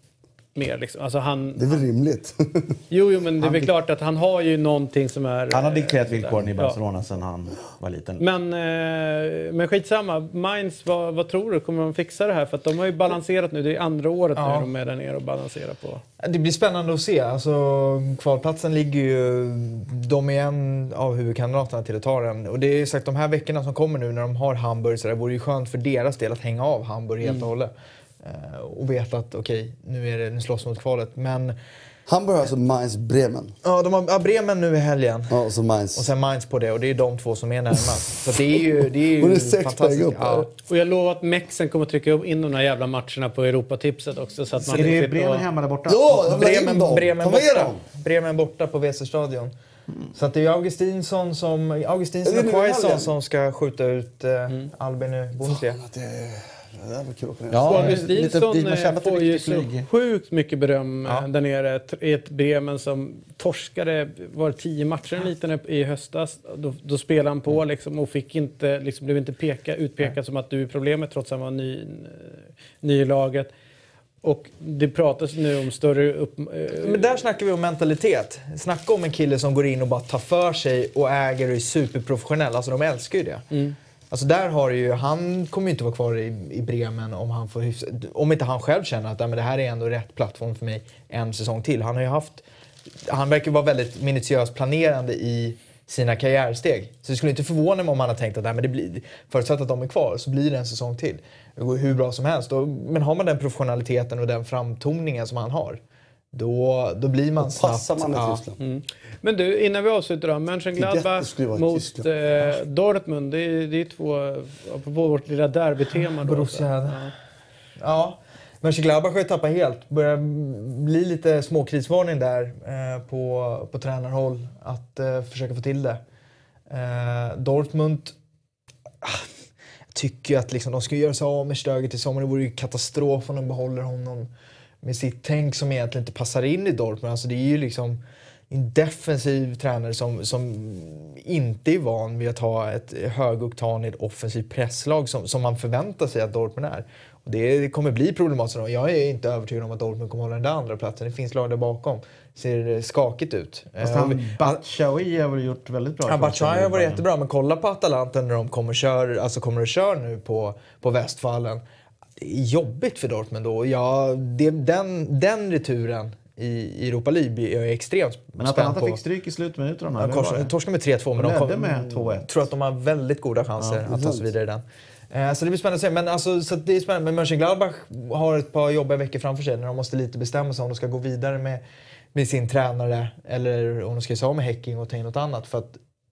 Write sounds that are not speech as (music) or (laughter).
mer. Liksom. Alltså han, Det är väl rimligt? (laughs) jo, jo, men det är väl klart att han har ju någonting som är... Han har eh, dikterat villkoren i ja. Barcelona sedan han var liten. Men, eh, men skitsamma. Mainz, vad, vad tror du? Kommer de fixa det här? För att de har ju balanserat nu. Det är andra året Ja. nu de är där nere och balanserar på. Det blir spännande att se. Alltså, kvalplatsen ligger ju... De är en av huvudkandidaterna till att ta den. Och det är sagt, de här veckorna som kommer nu när de har Hamburg så det vore ju skönt för deras del att hänga av Hamburg helt och hållet. Eh, och veta att okej, nu, är det, nu slåss mot kvalet. Men Hamburg har alltså Mainz Bremen. Ja, de har ja, Bremen nu i helgen. Ja, och så Mainz. Och sen Mainz på det och det är de två som är närmast. Så det är ju, det är ju (laughs) Och det är sex fantastiskt. upp, Ja. Och jag lovar att Mexen kommer trycka upp in de här jävla matcherna på Europatipset också. Så att man Är det Bremen hemma där borta? Ja, ha in Bremen! Bremen, borta. Bremen borta på Weserstadion. Så att det är Augustinsson, som, Augustinsson Är det och Quaison som ska skjuta ut eh, Albin i Ja, man känner eh, får ju så sjukt mycket beröm Ja. eh, där nere. I ett Bremen som torskade, var tio matcher en liten i höstas. Då, då spelade han på liksom och fick inte, liksom, blev inte peka, utpekad som att du är problemet trots att han var ny, eh, ny i laget. Och det pratas nu om större upp... Men där snackar vi om mentalitet. Snacka om en kille som går in och bara tar för sig och äger och är superprofessionell. Alltså de älskar ju det. Alltså där har ju, han kommer ju inte vara kvar i, i Bremen om, han får hyfsa, om inte han själv känner att "Ja, men det här är ändå rätt plattform för mig en säsong till. Han har ju haft, han verkar vara väldigt minutiöst planerande i sina karriärsteg. Så det skulle inte förvåna mig om han har tänkt att "Nej, men det blir, förutsatt att de är kvar så blir det en säsong till. Det går hur bra som helst. Och, men har man den professionaliteten och den framtoningen som han har då, då blir man Då passar snabbt... man i ja. Tyskland. Men du, innan vi avslutar då. Mönchengladbach mot eh, Dortmund. Det är, det är två, på vårt lilla derbytema. då. Borussia. Ja. Ja, Mönchengladbach har ju tappat helt. Börjar bli lite småkrisvarning där eh, på, på tränarhåll att eh, försöka få till det. Eh, Dortmund ah, tycker att liksom, de ska göra sig av med Stöger till sommaren. Det vore ju katastrof om de behåller honom med sitt tänk som egentligen inte passar in i Dortmund. Alltså, det är ju liksom en defensiv tränare som, som inte är van vid att ha ett högoktanigt offensivt presslag som, som man förväntar sig att Dortmund är. Och det kommer bli problematiskt. Och Jag är inte övertygad om att Dortmund kommer hålla den där andra platsen. Det finns lag där bakom. Det ser skakigt ut. Fast Eh, han, Batshuayi har väl gjort väldigt bra Ja, Batshuayi har varit jättebra, men kolla på Atalanta när de kommer, kör, alltså kommer och kör nu på, på västfallen. Det är jobbigt för Dortmund då. Ja, det, den, den returen i Europa League är jag extremt Men spänd Atalanta på. fick stryk i slutminuterna. Ja, kors, torskade med 3-2, men De kom, med 2-1. tror att de har väldigt goda chanser att ta sig vidare i den. Eh, Så det blir spännande att se. Men, alltså, så det är spännande. men Mönchengladbach har ett par jobbiga veckor framför sig när de måste lite bestämma sig om de ska gå vidare med, med sin tränare eller om de ska säga av med Häcking och ta in något annat. För att